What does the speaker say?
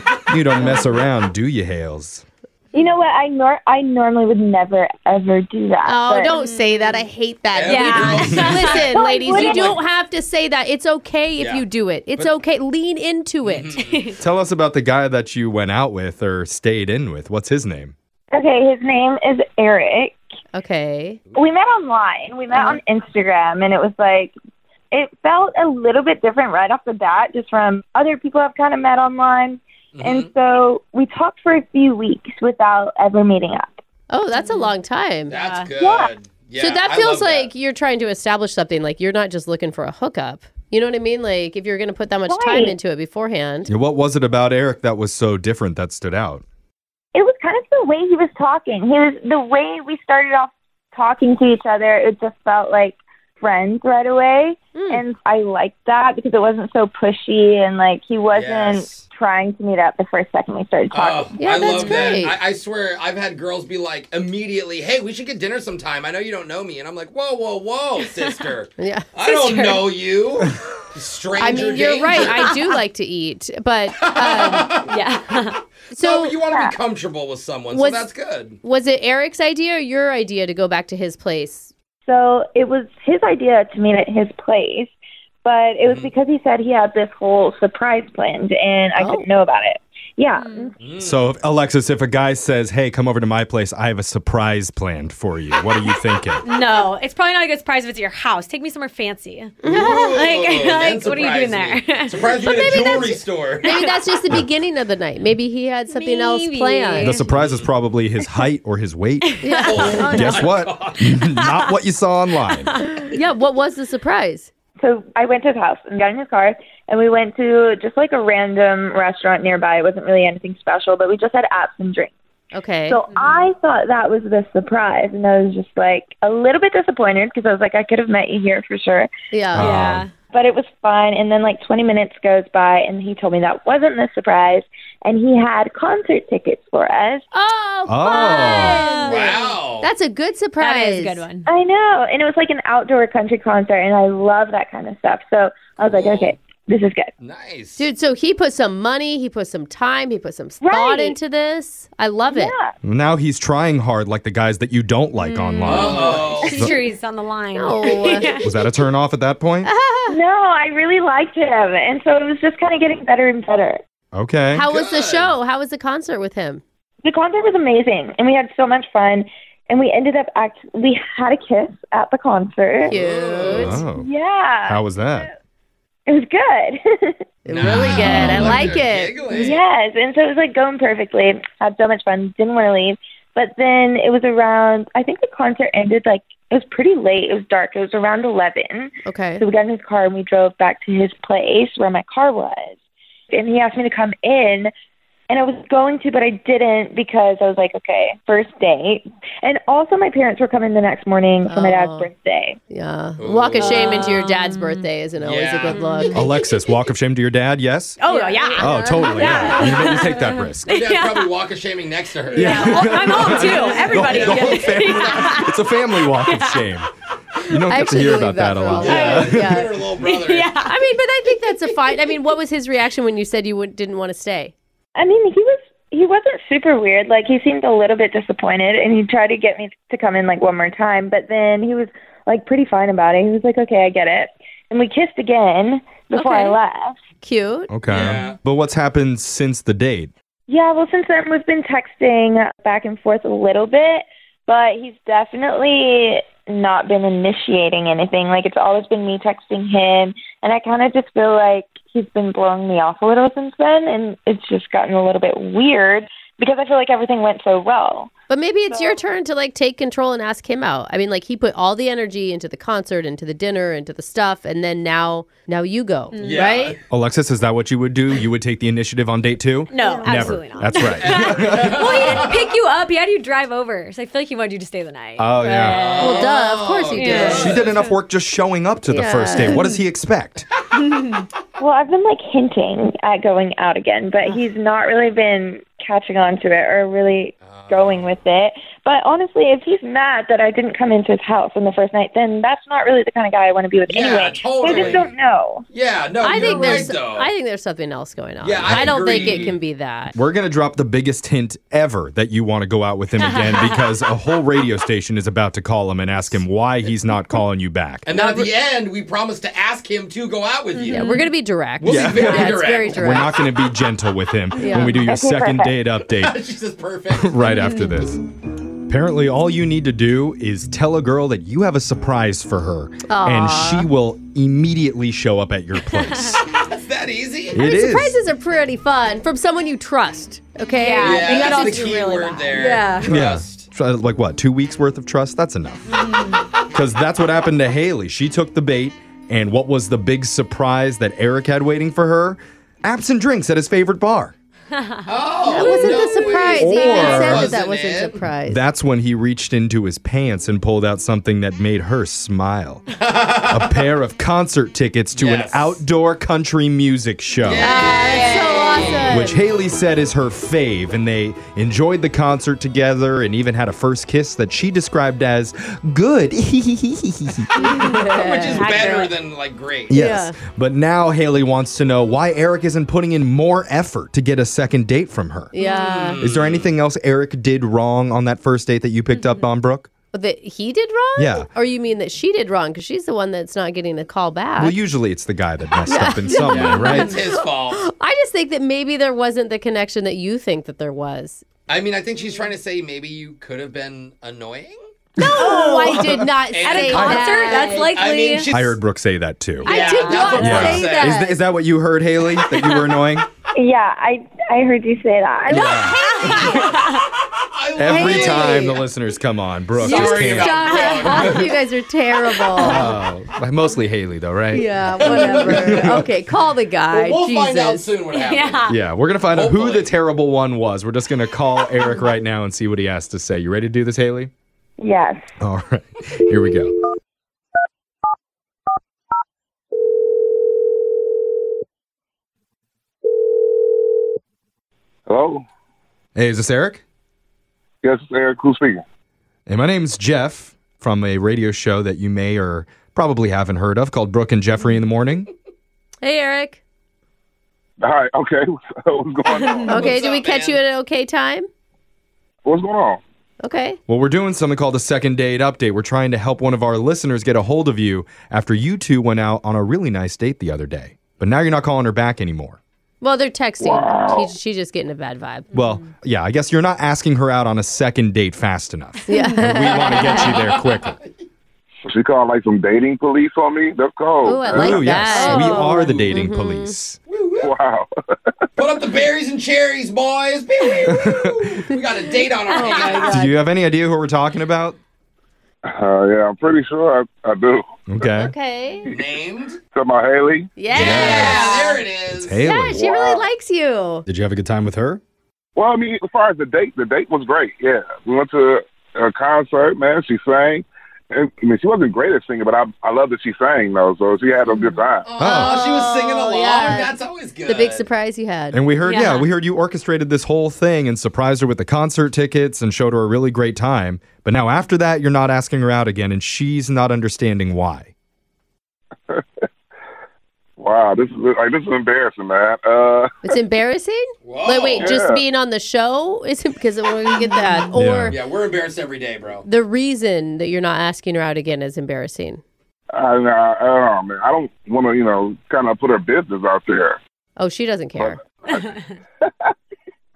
You don't mess around, do you, Hales? You know what? I nor- I normally would never ever do that. Oh, but- don't say that. I hate that. Yeah. We- Listen, Don't ladies, put you it- don't have to say that. It's okay if Yeah. you do it. It's But- Mm-hmm. okay. Lean into it. Tell us about the guy that you went out with or stayed in with. What's his name? Okay, his name is Eric. Okay. We met online. We met on Uh-huh. Instagram, and it was like it felt a little bit different right off the bat, just from other people I've kind of met online. Mm-hmm. And so we talked for a few weeks without ever meeting up. Oh, that's a long time. That's good. Yeah. Yeah, so that I feels love that. like you're trying to establish something. Like you're not just looking for a hookup. You know what I mean? Like if you're going to put that much time Right. into it beforehand. Yeah, What was it about Eric that was so different that stood out? It was kind of the way he was talking. He was the way we started off talking to each other. It just felt like friends right away, Hmm. Mm. and I liked that because it wasn't so pushy and like he wasn't Yes. trying to meet up the first second we started talking. Oh, Yeah, I that's love great. that. I, I swear, I've had girls be like immediately, "Hey, we should get dinner sometime." I know you don't know me, and I'm like, "Whoa, whoa, whoa, sister! Yeah. I don't Sister. know you, stranger." I mean, you're danger." right. I do like to eat, but um, Yeah. No, so but you want to be comfortable with someone, Was- so that's good. was it Eric's idea or your idea to go back to his place? So it was his idea to meet at his place, but it was Hmm. because he said he had this whole surprise planned and I Oh. didn't know about it. Yeah. Hmm. So, if, Alexis, if a guy says, "Hey, come over to my place. I have a surprise planned for you," what are you thinking? No, it's probably not a good surprise if it's at your house. Take me somewhere fancy. Ooh, Oh, like, that what are you doing surprised me. there? Surprised you at a jewelry store. Maybe that's just the beginning of the night. Maybe he had something else Maybe. planned. the surprise is probably his height or his weight. Oh, Guess my what? God. Not what you saw online. yeah, what was the surprise? So I went to his house and got in his car and we went to just like a random restaurant nearby. It wasn't really anything special, but we just had apps and drinks. Okay. So I thought that was the surprise and I was just like a little bit disappointed because I was like, I could have met you here for sure. yeah. yeah. but it was fun. And then like 20 minutes goes by, and he told me that wasn't the surprise, and he had concert tickets for us. oh, Oh. fun. Wow. That's a good surprise. That is a good one. I know, and it was like an outdoor country concert, and I love that kind of stuff. So I was like, okay, this is good. nice. Dude, so he put some money, he put some time, he put some thought Right. into this. I love it. Yeah, Now he's trying hard, like the guys that you don't like online. Oh, Injuries on the line. No. Was that a turn off at that point? no, I really liked him, and so it was just kind of getting better and better. Okay. How was the Good. show? How was the concert with him? The concert was amazing, and we had so much fun. And we ended up act. We had a kiss at the concert. Cute. Oh. Yeah, How was that? it was good. Really good. I like it. Giggling. Yes, and so it was like going perfectly. Had so much fun. Didn't want to leave, but then it was around. I think the concert ended like it was pretty late. It was dark. It was around eleven. Okay. So we got in his car and we drove back to his place where my car was, and he asked me to come in. And I was going to, but I didn't because I was like, okay, first date. And also, my parents were coming the next morning for my Oh. dad's birthday. Yeah. Oh, Ooh. Walk of shame into your dad's birthday isn't always Yeah. a good look. Alexis, walk of shame to your dad? Yes. Oh, yeah. yeah. Oh, totally. Yeah. You didn't take that risk. Your dad probably walk of shaming next to her. Oh, my mom, too. Everybody. The, whole- the whole family. It's a family walk of shame. You don't get I to actually hear believe about that that, a for lot. all of Yeah. Yeah. Yeah. Her little brother. yeah. I mean, but I think that's a fine. I mean, what was his reaction when you said you wouldn't, didn't want to stay? I mean, he was he wasn't super weird. Like he seemed a little bit disappointed, and he tried to get me to come in like one more time. But then he was like pretty fine about it. He was like, "Okay, I get it." And we kissed again before Okay. I left. Cute. Okay. Yeah. But what's happened since the date? Yeah, well, since then we've been texting back and forth a little bit, but he's definitely not been initiating anything. Like it's always been me texting him, and I kind of just feel like he's been blowing me off a little since then, and it's just gotten a little bit weird. because I feel like everything went so well. But maybe it's your turn to like take control and ask him out. I mean, like he put all the energy into the concert, into the dinner, into the stuff, and then now, now you go, Yeah. right? Alexis, is that what you would do? You would take the initiative on date two? No, Mm, absolutely Never. not. That's right. well, he didn't pick you up. He had you drive over. So I feel like he wanted you to stay the night. oh yeah. Well, duh, Oh. of course you did. Yeah. She did enough work just showing up to the Yeah. first date. What does he expect? Well, I've been like hinting at going out again, Ah. but he's not really been catching on to it or really Ah. going with it. But honestly, if he's mad that I didn't come into his house on the first night, then that's not really the kind of guy I want to be with Yeah, anyway. So I totally. just don't know. Yeah, no, I you're think right there's, though. I think there's something else going on. Yeah, I don't think agree. it can be that. We're going to drop the biggest hint ever that you want to go out with him again because a whole radio station is about to call him and ask him why he's not calling you back. and then at the end, we promised to ask him to go out with you. Yeah, we're gonna be direct. We'll be yeah. very Yeah, it's direct. very We're direct. not going to be gentle with him Yeah. when we do your Okay, second perfect. date update. She's just perfect. right after this. Apparently, all you need to do is tell a girl that you have a surprise for her, and she will immediately show up at your place. Is that easy? It is. Surprises are pretty fun from someone you trust. Okay, Yeah. Yeah, And you that's don't- the do key really word that. there. Yeah. Yeah. Trust. Try- Like what? Two weeks worth of trust? That's enough. Because that's what happened to Haley. She took the bait, and what was the big surprise that Eric had waiting for her? Apps and drinks at his favorite bar. Oh, that wasn't no the surprise. way. He even Or- said that that Wasn't wasn't it? surprise. That's when he reached into his pants and pulled out something that made her smile a pair of concert tickets to an Yes. outdoor country music show. That's so awesome. Which Haley said is her fave, and they enjoyed the concert together and even had a first kiss that she described as good. yes. Oh, Which is I better agree. than like great. Yeah. But now Haley wants to know why Eric isn't putting in more effort to get a second date from her. yeah, Is there anything else Eric did wrong on that first date that you picked Mm-hmm. up on, Brooke? but that he did wrong. Yeah. or you mean that she did wrong because she's the one that's not getting the call back. Well, usually it's the guy that messed up in some way, right? It's his fault. I just think that maybe there wasn't the connection that you think that there was. I mean, I think she's trying to say maybe you could have been annoying. Oh, I did not At a say concert? that. That's likely. I mean, she's, I heard Brooke say that too. I Yeah, did that's not what Brooke say said. that. Is, th- is that what you heard, Haley? That you were annoying? Yeah, I I heard you say that. I I Every really- time the listeners come on, Brooke Sorry just about can't. Stop it. you guys are terrible. Oh, mostly Haley, though, right? yeah, whatever. Okay, call the guy. Well, we'll Jesus. find out soon what happened. yeah. Yeah, we're gonna find out who Hopefully. the terrible one was. We're just gonna call Eric right now and see what he has to say. You ready to do this, Haley? yes. All right, here we go. Hello? Hey, is this Eric? Yes, it's Eric. Who's speaking? Hey, my name's Jeff from a radio show that you may or probably haven't heard of called Brooke and Jeffrey in the Morning. Hey, Eric. All right. Okay. What's going on? Okay, What's did we up, catch man? you at an okay time? What's going on? Okay. Well, we're doing something called the second date update. We're trying to help one of our listeners get a hold of you after you two went out on a really nice date the other day. But now you're not calling her back anymore. Well, they're texting. She's, she's just getting a bad vibe. Well, yeah, I guess you're not asking her out on a second date fast enough. Yeah. And we want to get you there quicker. She called like some dating police on me. That's cold. Ooh, Oh, I like Ooh, yes, that. Oh. Mm-hmm. we are the dating police. wow. Put up the berries and cherries, boys. Pew, pew, pew. we got a date on our Oh, hands. Do you have any idea who we're talking about? Uh, yeah, I'm pretty sure I, I do. Okay. Okay. Named. So my Haley. Yeah. Yeah, there it is. Yeah, Haley. she really likes you. Did you have a good time with her? Well, I mean, as far as the date, the date was great. Yeah, we went to a concert. Man, she sang. And, I mean, she wasn't great at singing, but I I love that she sang though. So she had a good time. Oh, she was singing along. Oh, yeah. That's always good. The big surprise you had. And we heard, yeah. Yeah. we heard you orchestrated this whole thing and surprised her with the concert tickets and showed her a really great time. But now after that, you're not asking her out again, and she's not understanding why. Wow, this is like this is embarrassing, man. Uh, It's embarrassing. Whoa. Like, wait, just Yeah. being on the show isn't because we're gonna get that, or Yeah, we're embarrassed every day, bro. the reason that you're not asking her out again is embarrassing. I, I, I don't know, man. I don't want to, you know, kind of put her business out there. Oh, she doesn't care.